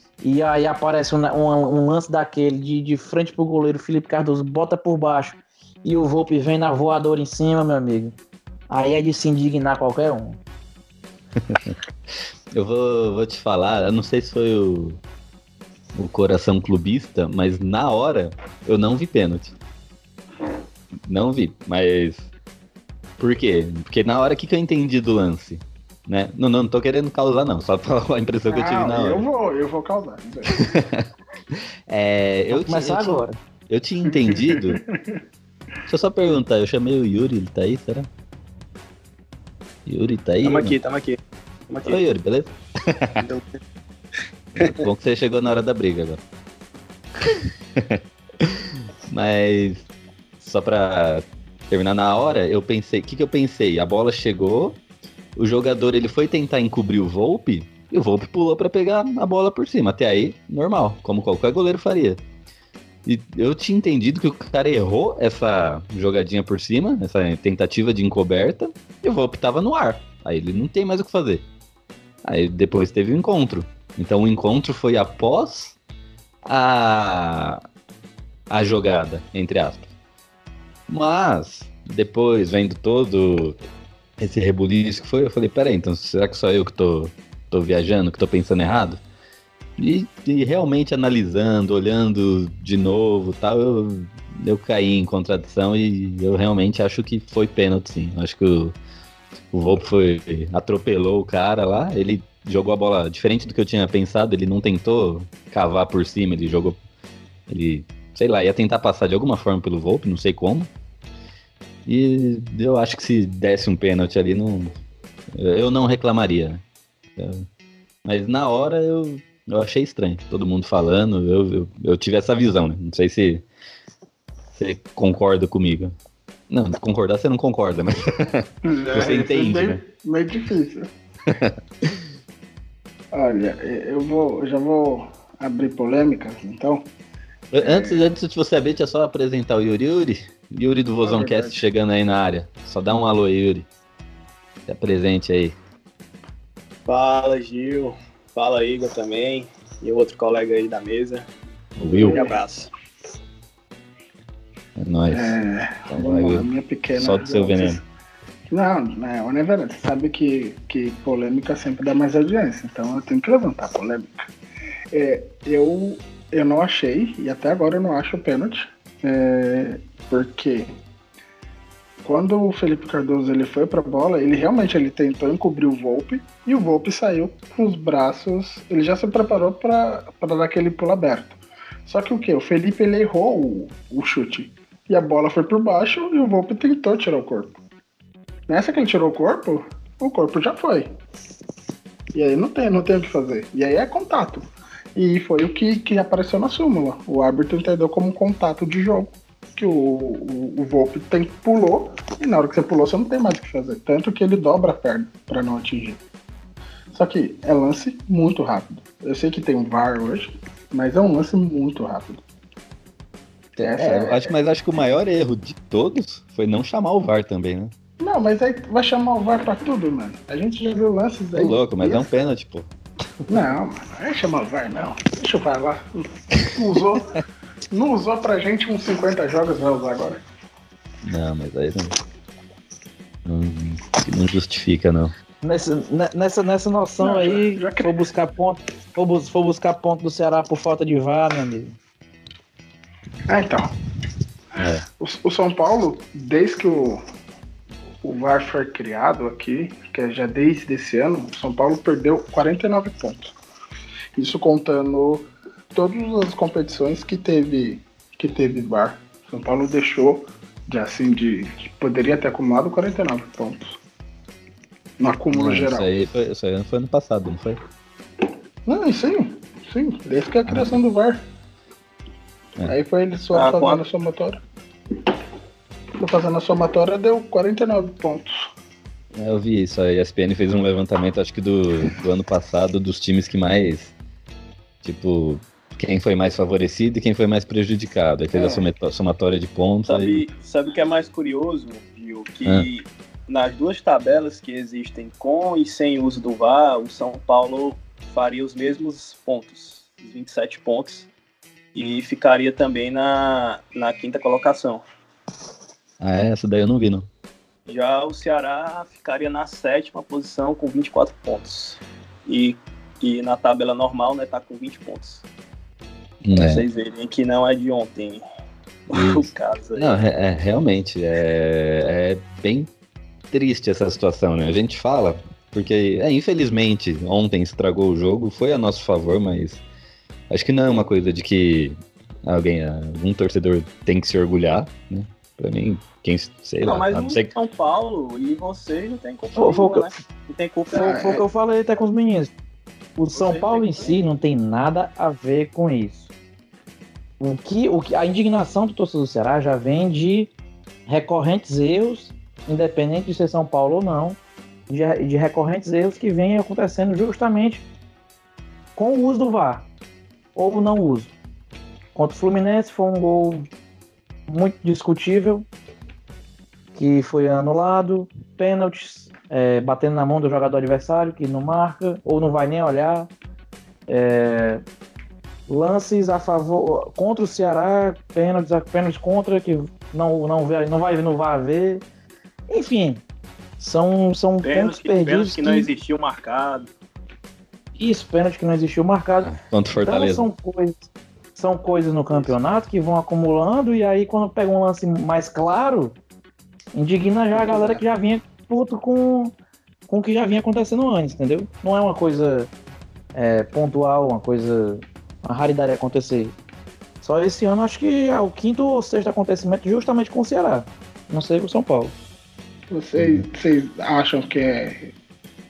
E aí aparece um, um, um lance daquele de, de frente pro goleiro Felipe Cardoso, bota por baixo e o Volpe vem na voadora em cima, meu amigo. Aí é de se indignar qualquer um. eu vou, vou te falar, eu não sei se foi o, o coração clubista, mas na hora eu não vi pênalti. Não vi, mas por quê? Porque na hora que, que eu entendi do lance, né? Não, não, não tô querendo causar, não, só pra a impressão que eu tive na hora. Eu vou, eu vou causar. é, eu começar eu agora. eu tinha entendido. Deixa eu só perguntar, eu chamei o Yuri, ele tá aí, será? Yuri tá aí? Tamo aqui, tamo aqui. Tamo aqui. Oi, Yuri, beleza? Então... Bom que você chegou na hora da briga agora. Mas só pra terminar na hora, eu pensei, o que, que eu pensei? A bola chegou, o jogador ele foi tentar encobrir o Volpe e o Volpe pulou para pegar a bola por cima. Até aí, normal, como qualquer goleiro faria. E eu tinha entendido que o cara errou essa jogadinha por cima, essa tentativa de encoberta, e o Volpe tava no ar. Aí ele não tem mais o que fazer. Aí depois teve o encontro. Então o encontro foi após a, a jogada, entre aspas. Mas, depois, vendo todo esse rebuliço que foi, eu falei, peraí, então será que só eu que tô, tô viajando, que tô pensando errado? E, e realmente analisando, olhando de novo tal, eu, eu caí em contradição e eu realmente acho que foi pênalti, sim. Acho que o, o Volpe foi, atropelou o cara lá, ele jogou a bola diferente do que eu tinha pensado, ele não tentou cavar por cima, ele jogou. Ele, sei lá, ia tentar passar de alguma forma pelo Volpe, não sei como. E eu acho que se desse um pênalti ali, não, eu não reclamaria. Mas na hora eu, eu achei estranho. Todo mundo falando, eu, eu, eu tive essa visão, né? Não sei se você concorda comigo. Não, concordar você não concorda, mas É, você entende, meio, né? meio difícil. Olha, eu vou, já vou abrir polêmica, então. Antes, antes de você abrir, deixa eu só apresentar o Yuri Yuri. Yuri do Vozão É verdade. Cast chegando aí na área. Só dá um alô aí, Yuri. Se presente aí. Fala, Gil. Fala, Igor também. E o outro colega aí da mesa. O Will. Um abraço. É nóis. É, Então vai, vamos lá, minha pequena. Solta o seu veneno. Não, não é, não é verdade. Você sabe que, que polêmica sempre dá mais audiência, então eu tenho que levantar polêmica. É, eu, eu não achei, e até agora eu não acho o pênalti, é, porque quando o Felipe Cardoso ele foi pra bola, ele realmente ele tentou encobrir o Volpe, e o Volpe saiu com os braços, ele já se preparou pra dar aquele pulo aberto. Só que o que? O Felipe ele errou o, o chute, e a bola foi por baixo, e o Volpe tentou tirar o corpo. Nessa que ele tirou o corpo, o corpo já foi. E aí não tem, não tem o que fazer. E aí é contato. E foi o que, que apareceu na súmula. O árbitro entendeu como um contato de jogo. Que o, o, o Volpe tem, pulou, e na hora que você pulou, você não tem mais o que fazer. Tanto que ele dobra a perna para não atingir. Só que é lance muito rápido. Eu sei que tem um VAR hoje, mas é um lance muito rápido. Essa É, eu acho, mas acho que o maior erro de todos foi não chamar o VAR também, né? Não, mas aí vai chamar o VAR pra tudo, mano. A gente já viu lances Tô aí. louco, mas é um pênalti, pô. Não, mano, não é chamar o VAR, não. Deixa o VAR lá. Não usou, não usou pra gente uns 50 jogos, vai usar agora. Não, mas aí não. Não, não justifica, não. Nessa, ne- nessa, nessa noção Não, já- aí, já cre- for buscar ponto, for, bus- for buscar ponto do Ceará por falta de VAR, meu amigo. Ah, então. É. O, o São Paulo, desde que o, o VAR foi criado aqui, que é já desde esse ano, o São Paulo perdeu 49 pontos. Isso contando todas as competições que teve, que teve VAR. São Paulo deixou de assim de. de- poderia ter acumulado 49 pontos. No acúmulo Não, geral. Isso aí, foi, isso aí foi ano passado, não foi? Não, sim, sim, desde que a criação do VAR. É. Aí foi ele só Ah, fazendo a somatória. Fazendo a somatória, deu 49 pontos. É, Eu vi isso, a ESPN fez um levantamento, acho que do, do ano passado, dos times que mais. Tipo, quem foi mais favorecido e quem foi mais prejudicado. Aí fez É. a somatória de pontos. Aí, Sabe, sabe o que é mais curioso, Gil? Que Ah. nas duas tabelas que existem com e sem uso do VAR, o São Paulo faria os mesmos pontos, os 27 pontos, e ficaria também na, na quinta colocação. Ah, é? essa daí eu não vi, não. Já o Ceará ficaria na sétima posição com 24 pontos. E, e na tabela normal, né, tá com 20 pontos. Pra É. vocês verem que não é de ontem o caso aí. Não, é, é, realmente, é, é bem triste essa situação, né? A gente fala, porque, é, infelizmente, ontem estragou o jogo, foi a nosso favor, mas acho que não é uma coisa de que alguém, um torcedor tem que se orgulhar, né? Pra mim, quem, sei Não, lá, mas não que São Paulo e vocês não tem culpa Foi- foi o nenhuma, que né? Não tem culpa Foi, foi o que eu falei até com os meninos. O São Paulo em si não tem nada a ver com isso. O que, o que, a indignação do torcedor do Ceará já vem de recorrentes erros, independente de ser São Paulo ou não, de, de recorrentes erros que vêm acontecendo justamente com o uso do VAR ou não uso. Contra o Fluminense foi um gol muito discutível que foi anulado, pênaltis é, batendo na mão do jogador adversário que não marca ou não vai nem olhar. É, lances a favor contra o Ceará, pênaltis, pênaltis contra que não, não, vê, não vai não vai ver. Enfim, são, são pontos Pênalti, perdidos. pênalti que não existiu marcado. Isso, pênalti que não existiu marcado. Contra o Fortaleza. Então são coisas, são coisas no campeonato que vão acumulando e aí quando pega um lance mais claro, indigna já a galera que já vinha puto com, com o que já vinha acontecendo antes, entendeu? Não é uma coisa é, pontual, uma coisa, uma raridade acontecer. Só esse ano acho que é o quinto ou sexto acontecimento justamente com o Ceará. Não sei com o São Paulo. Vocês, vocês acham que é.